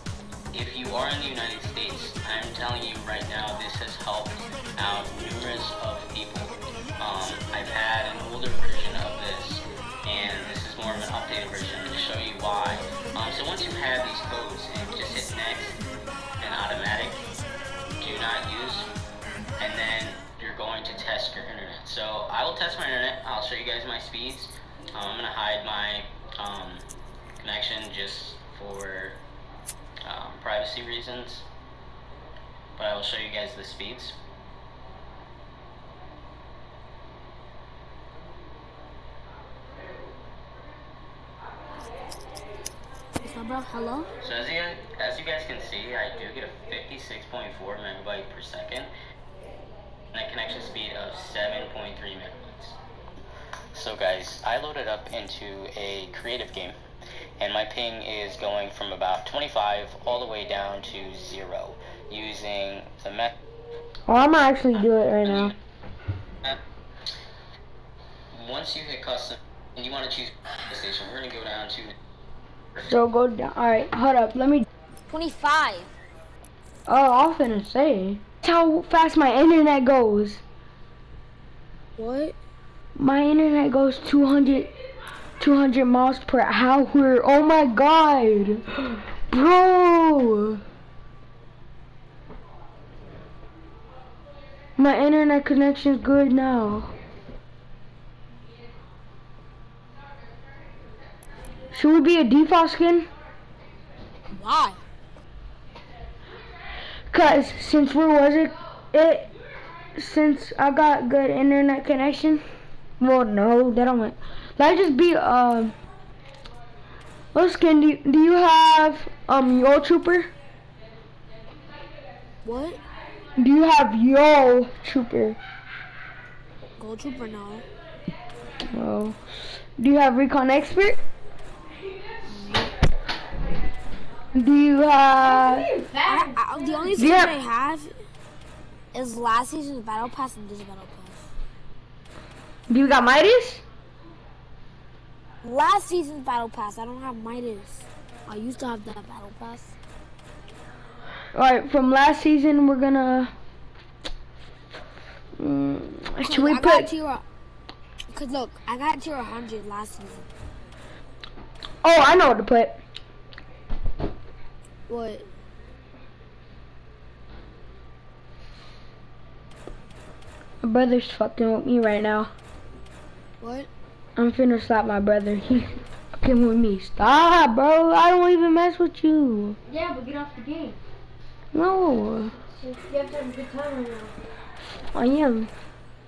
if you are in the United States, I'm telling you right now, this has helped out numerous of people. Um, I've had an older version of this, and this is more of an updated version to show you why. Um, so once you have these codes, and just hit next and automatic, do not use, and then you're going to test your internet. So I will test my internet. I'll show you guys my speeds. Um, I'm gonna hide my um, connection just for um, privacy reasons, but I will show you guys the speeds. Bro? Hello? So as you, as you guys can see, I do get a 56.4 megabyte per second and a connection speed of 7.3 megabytes. So guys, I loaded up into a creative game and my ping is going from about 25 all the way down to zero using the method Oh, I'm gonna actually do it right now. once you hit custom and you want to choose station, we're gonna go down to So go down. All right, hold up. Let me. 25. Oh, I'm finna say. That's how fast my internet goes. What? My internet goes 200, 200 miles per hour. Oh my god, bro. My internet connection is good now. Should we be a default skin? Why? Cause since we was it, it since I got good internet connection. Well, no, that don't. Let's just be um. What skin do you, do you have? Um, Yo Trooper. What? Do you have Yo Trooper? Gold Trooper, no. Oh. Do you have Recon Expert? Do you have? I, I, the only thing have- I have is last season's Battle Pass and this Battle Pass. Do you got Midas? Last season's Battle Pass, I don't have Midas. I used to have that Battle Pass. All right, from last season, we're gonna. Mm, should we I put? tier. Cause look, I got tier 100 last season. Oh, I know what to put. What? My brother's fucking with me right now. What? I'm finna slap my brother. He came with me. Stop, bro. I don't even mess with you. Yeah, but get off the game. No, You have to have a good time right now. I am.